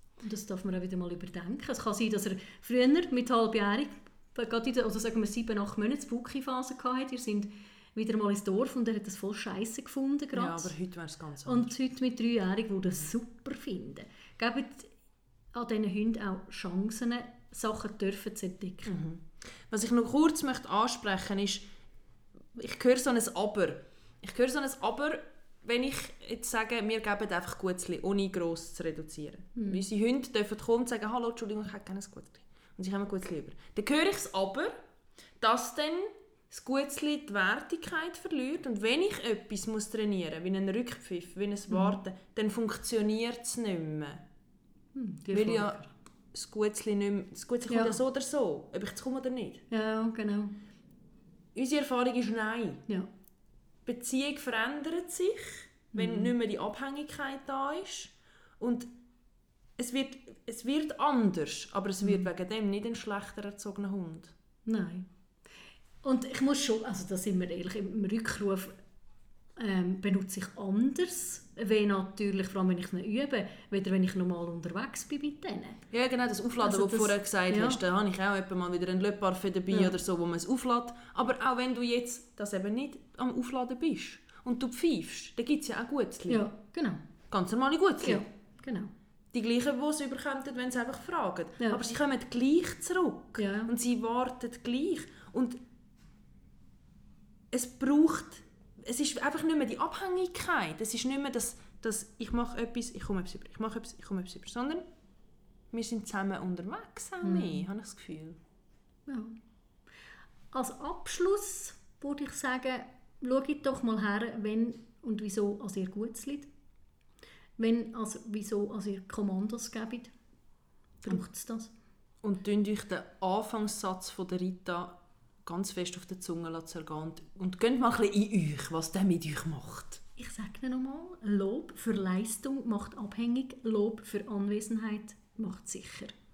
Und das darf man auch wieder mal überdenken. Es kann sein, dass er früher mit halbjährig, gerade in der, oder sagen wir sieben, acht Monate Buki-Phase hatte. Ihr sind wieder mal ins Dorf und er hat das voll scheiße gefunden. Grad. Ja, aber heute wäre es ganz anders. Und heute mit dreijährig, die das super finden. Gebt an diesen Hunden auch Chancen, Sachen dürfen zu entdecken. Was ich noch kurz möchte ansprechen ist, ich höre so ein Aber. Ich höre so ein Aber, wenn ich jetzt sage, wir geben einfach Gutzli, ohne gross zu reduzieren. Hm. Unsere Hunde dürfen kommen und sagen, hallo, Entschuldigung, ich hätte gerne ein Gutzli. Und sie haben ein Gutzli über. Dann höre ich es Aber, dass dann das Gutzli die Wertigkeit verliert und wenn ich etwas muss trainieren muss, wie einen Rückpfiff, wie ein Hm. Warten, dann funktioniert es nicht mehr. Die Weil ja das Gutzli nicht mehr, das Gutzli Ja. kommt ja so oder so, ob ich jetzt komme oder nicht. Ja, genau. Unsere Erfahrung ist nein. Ja. Die Beziehung verändert sich, wenn nicht mehr die Abhängigkeit da ist. Und es wird, es wird anders, aber es wird wegen dem nicht ein schlechter erzogener Hund. Nein. Und ich muss schon, also da sind wir ehrlich, im Rückruf ähm, benutze ich anders, wenn natürlich, vor allem wenn ich es übe, weder wenn ich normal unterwegs bin mit denen. Ja, genau, das Aufladen, Also was du das- vorher gesagt ja. hast, da habe ich auch mal wieder einen Le Parfait dabei Ja. oder so, wo man es auflädt. Aber auch wenn du jetzt das eben nicht am Aufladen bist und du pfeifst, dann gibt es ja auch Gutzli. Ja, genau. Ganz normale Gutzli. Ja, genau. Die gleichen, die sie überkommen, wenn sie einfach fragen. Ja. Aber sie kommen gleich zurück. Und sie warten gleich. Und es braucht... Es ist einfach nicht mehr die Abhängigkeit. Es ist nicht mehr das, dass ich mache etwas, ich komme etwas über, ich mache etwas, ich komme etwas über. Sondern wir sind zusammen unterwegs auch Mhm. habe ich das Gefühl. Ja. Als Abschluss würde ich sagen, schaut doch mal her, wenn und wieso als ihr gut liegt. Wenn, also, wieso als ihr Kommandos gebt. Braucht es das? Und tun euch den Anfangssatz von der Rita ganz fest auf der Zunge zergehen und, und geht mal ein bisschen in euch, was der mit euch macht. Ich sage nochmal, Lob für Leistung macht abhängig, Lob für Anwesenheit macht sicher.